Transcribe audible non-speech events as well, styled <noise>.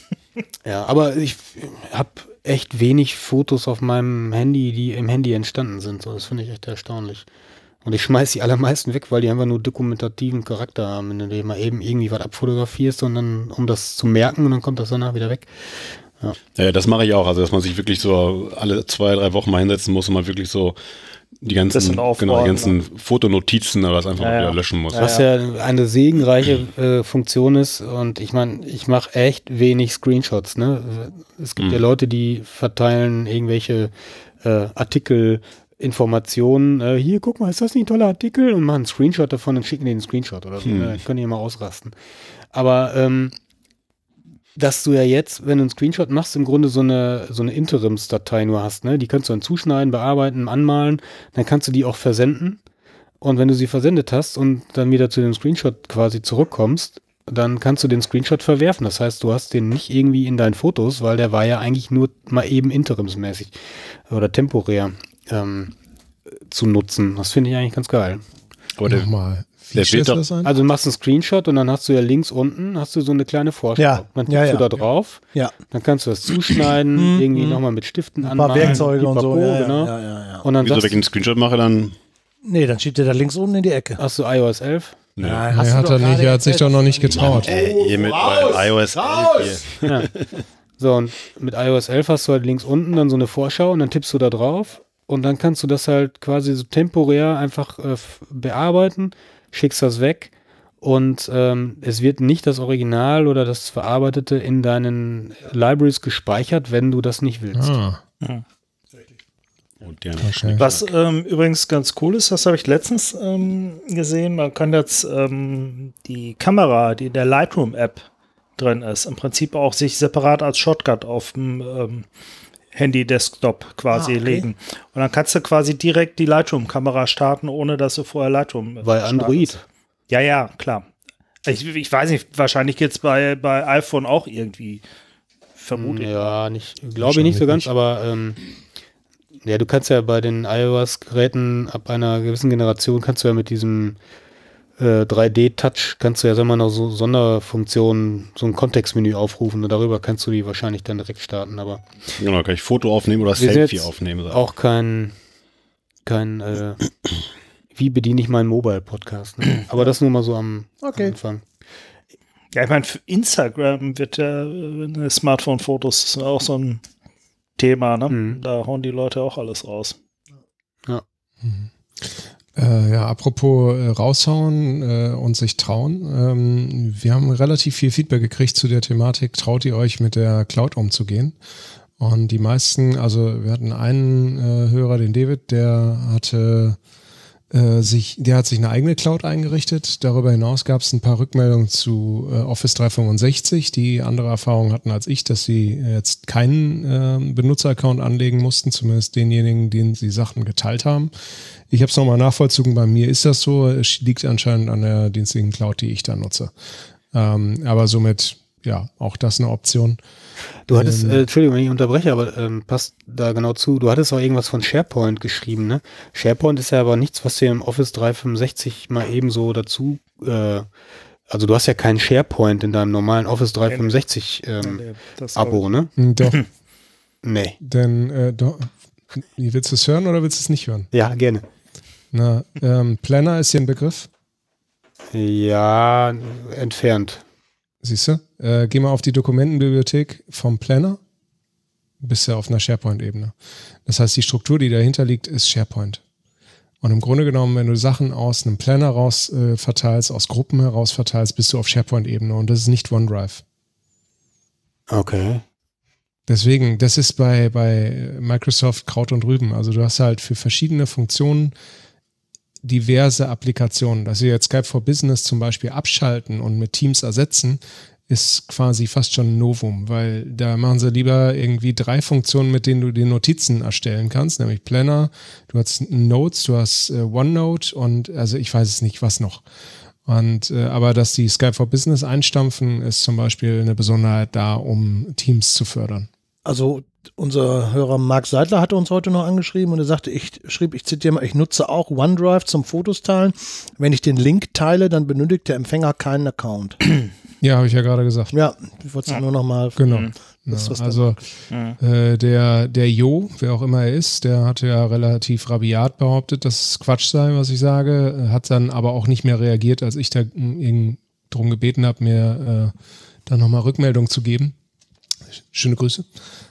Ja, aber ich habe echt wenig Fotos auf meinem Handy, die im Handy entstanden sind. So, das finde ich echt erstaunlich. Und ich schmeiß die allermeisten weg, weil die einfach nur dokumentativen Charakter haben, wenn du mal eben irgendwie was abfotografierst und dann, um das zu merken und dann kommt das danach wieder weg. Ja, das mache ich auch. Also, dass man sich wirklich so alle zwei, drei Wochen mal hinsetzen muss und mal wirklich so die ganzen, genau, die ganzen Fotonotizen oder was einfach Ja, mal wieder ja. löschen muss. Was ja, eine segenreiche äh, Funktion ist und ich meine, ich mache echt wenig Screenshots. Ne? Es gibt ja Leute, die verteilen irgendwelche äh, Artikel, Informationen. Äh, hier, guck mal, ist das nicht ein toller Artikel? Und machen einen Screenshot davon und schicken den Screenshot oder so. Hm. Ne? Können die mal ausrasten. Aber ähm, dass du ja jetzt, wenn du einen Screenshot machst, im Grunde so eine, so eine Interimsdatei nur hast, ne? Die kannst du dann zuschneiden, bearbeiten, anmalen, dann kannst du die auch versenden. Und wenn du sie versendet hast und dann wieder zu dem Screenshot quasi zurückkommst, dann kannst du den Screenshot verwerfen. Das heißt, du hast den nicht irgendwie in deinen Fotos, weil der war ja eigentlich nur mal eben interimsmäßig oder temporär ähm, zu nutzen. Das finde ich eigentlich ganz geil. Aber der, Nochmal. Wie der wird du das ein? Also du machst einen Screenshot und dann hast du ja links unten hast du so eine kleine Vorschau. Ja, Dann ja, tippst ja. du da drauf, Ja. dann kannst du das <clears throat> zuschneiden, irgendwie nochmal mit Stiften Ein paar anmalen. Werkzeuge und so. Ja, ja, genau. ja, ja, ja. Und dann wieso, wenn sagst ich einen Screenshot mache, dann. Nee, dann schiebt er da links unten in die Ecke. hast du iOS 11. Nö. Ja, Nee, hat er nicht, er hat sich doch noch nicht getraut. Ey, ihr mit bei iOS 11 hier. Ja. So, und mit iOS 11 hast du halt links unten dann so eine Vorschau und dann tippst du da drauf und dann kannst du das halt quasi so temporär einfach äh, bearbeiten, schickst das weg und ähm, es wird nicht das Original oder das Verarbeitete in deinen Libraries gespeichert, wenn du das nicht willst. Ah, Und der okay. Was ähm, übrigens ganz cool ist, das habe ich letztens ähm, gesehen, man kann jetzt ähm, die Kamera, die in der Lightroom-App drin ist, im Prinzip auch sich separat als Shortcut auf dem ähm, Handy-Desktop quasi Ah, okay. legen. Und dann kannst du quasi direkt die Lightroom-Kamera starten, ohne dass du vorher Lightroom Bei startest. Android. Ja, ja, klar. Ich, ich weiß nicht, wahrscheinlich geht es bei, bei iPhone auch irgendwie. Vermute ich. Ja, nicht, glaube ich nicht so ganz, nicht. aber ähm, ja, du kannst ja bei den iOS-Geräten ab einer gewissen Generation kannst du ja mit diesem äh, 3D-Touch kannst du ja, sagen mal, noch so Sonderfunktionen, so ein Kontextmenü aufrufen und darüber kannst du die wahrscheinlich dann direkt starten, aber Genau, kann ich Foto aufnehmen oder Selfie jetzt aufnehmen. so. auch kein, kein, äh, <clears throat> wie bediene ich meinen Mobile-Podcast, ne? <clears throat> aber das nur mal so am Okay. Anfang. Ja, ich meine, für Instagram wird ja äh, Smartphone-Fotos ist auch so ein Thema, ne? Mhm. Da hauen die Leute auch alles raus. Äh, ja, apropos äh, raushauen äh, und sich trauen. Ähm, wir haben relativ viel Feedback gekriegt zu der Thematik, traut ihr euch mit der Cloud umzugehen? Und die meisten, also wir hatten einen äh, Hörer, den David, der hatte äh, sich, der hat sich eine eigene Cloud eingerichtet. Darüber hinaus gab es ein paar Rückmeldungen zu äh, Office 365, die andere Erfahrungen hatten als ich, dass sie jetzt keinen äh, Benutzeraccount anlegen mussten, zumindest denjenigen, denen sie Sachen geteilt haben. Ich habe es nochmal nachvollzogen, bei mir ist das so. Es liegt anscheinend an der dienstlichen Cloud, die ich da nutze. Ähm, aber somit, ja, auch das eine Option. Du hattest, ähm, äh, Entschuldigung, wenn ich unterbreche, aber ähm, passt da genau zu. Du hattest auch irgendwas von SharePoint geschrieben, ne? SharePoint ist ja aber nichts, was dir im Office 365 mal ebenso dazu, äh, also du hast ja keinen SharePoint in deinem normalen Office 365 ähm, Abo, ne? Hm, doch. <laughs> nee. Denn, äh, doch, willst du es hören oder willst du es nicht hören? Ja, gerne. Na, ähm, Planner ist hier ein Begriff? Ja, entfernt. Siehst du? Äh, geh mal auf die Dokumentenbibliothek vom Planner. Bist ja auf einer SharePoint-Ebene. Das heißt, die Struktur, die dahinter liegt, ist SharePoint. Und im Grunde genommen, wenn du Sachen aus einem Planner raus äh, verteilst, aus Gruppen heraus verteilst, bist du auf SharePoint-Ebene und das ist nicht OneDrive. Okay. Deswegen, das ist bei, bei Microsoft Kraut und Rüben. Also du hast halt für verschiedene Funktionen diverse Applikationen. Dass sie jetzt Skype for Business zum Beispiel abschalten und mit Teams ersetzen, ist quasi fast schon ein Novum, weil da machen sie lieber irgendwie drei Funktionen, mit denen du die Notizen erstellen kannst, nämlich Planner, du hast Notes, du hast äh, OneNote und also ich weiß es nicht, was noch. Und äh, aber dass die Skype for Business einstampfen, ist zum Beispiel eine Besonderheit da, um Teams zu fördern. Also unser Hörer Marc Seidler hatte uns heute noch angeschrieben und er sagte, ich schrieb, ich zitiere mal, ich nutze auch OneDrive zum Fotos teilen. Wenn ich den Link teile, dann benötigt der Empfänger keinen Account. <clears throat> Ja, habe ich ja gerade gesagt. Ja, ich wollte es ja. nur noch mal. Genau. Das, ja, also äh, der, der Jo, wer auch immer er ist, der hatte ja relativ rabiat behauptet, dass es Quatsch sei, was ich sage, hat dann aber auch nicht mehr reagiert, als ich da darum gebeten habe, mir äh, da nochmal Rückmeldung zu geben. Schöne Grüße.